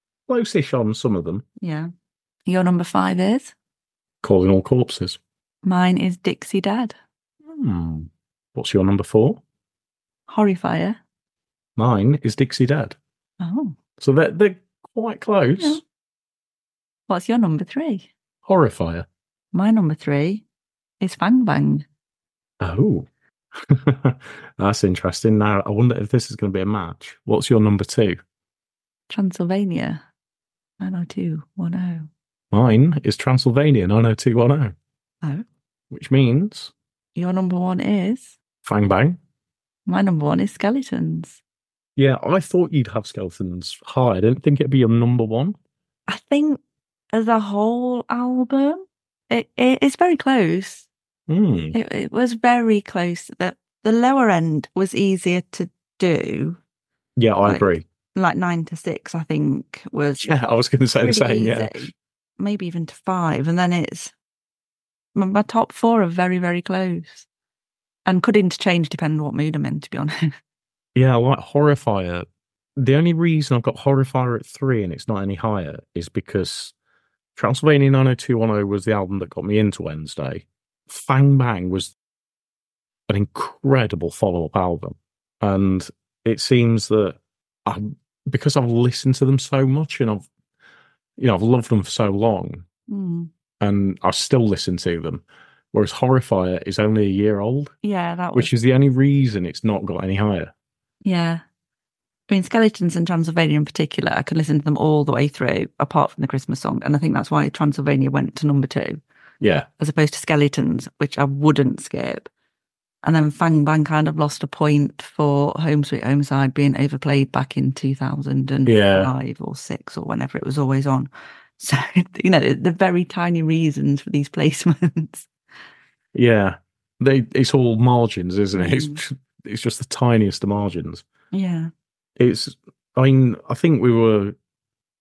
close-ish on some of them. Yeah. Your number five is? Calling all corpses. Mine is Dixie Dad. Hmm. What's your number four? Horrifier. Mine is Dixie Dad. Oh. So they're they're quite close. Yeah. What's your number three? Horrifier. My number three is Fang Bang. Oh. That's interesting. Now I wonder if this is going to be a match. What's your number two? Transylvania. 90210. Mine is Transylvania 90210, Oh. which means Your number one is? Fang Bang. My number one is Skeletons. Yeah, I thought you'd have skeletons high. I didn't think it'd be your number one. I think as a whole album, it, it it's very close. Hmm. It, it was very close. The the lower end was easier to do, Yeah, I Like- agree. like nine to six. I think was Yeah, I was going to say the really same. Yeah. easy, maybe even to five, and then it's my, my top four are very very close, and could interchange depending on what mood I'm in. To be honest, Yeah, I like Horrifier. The only reason I've got Horrifier at three and it's not any higher is because Transylvania 90210 was the album that got me into Wednesday. Fang Bang was an incredible follow up album. And it seems that I, because I've listened to them so much and I've, you know, I've loved them for so long Mm. and I still listen to them. Whereas Horrifier is only a year old, yeah, that was which is the only reason it's not got any higher. yeah. I mean, Skeletons and Transylvania in particular, I could listen to them all the way through, apart from the Christmas song, and I think that's why Transylvania went to number two. Yeah. as opposed to skeletons, which I wouldn't skip. And then Fang Bang kind of lost a point for Home Sweet Home Side being overplayed back in 2005 or six or whenever it was always on. So, you know, the very tiny reasons for these placements. Yeah, they it's all margins, isn't it? Mm. It's it's just the tiniest of margins. Yeah. It's I mean I think we were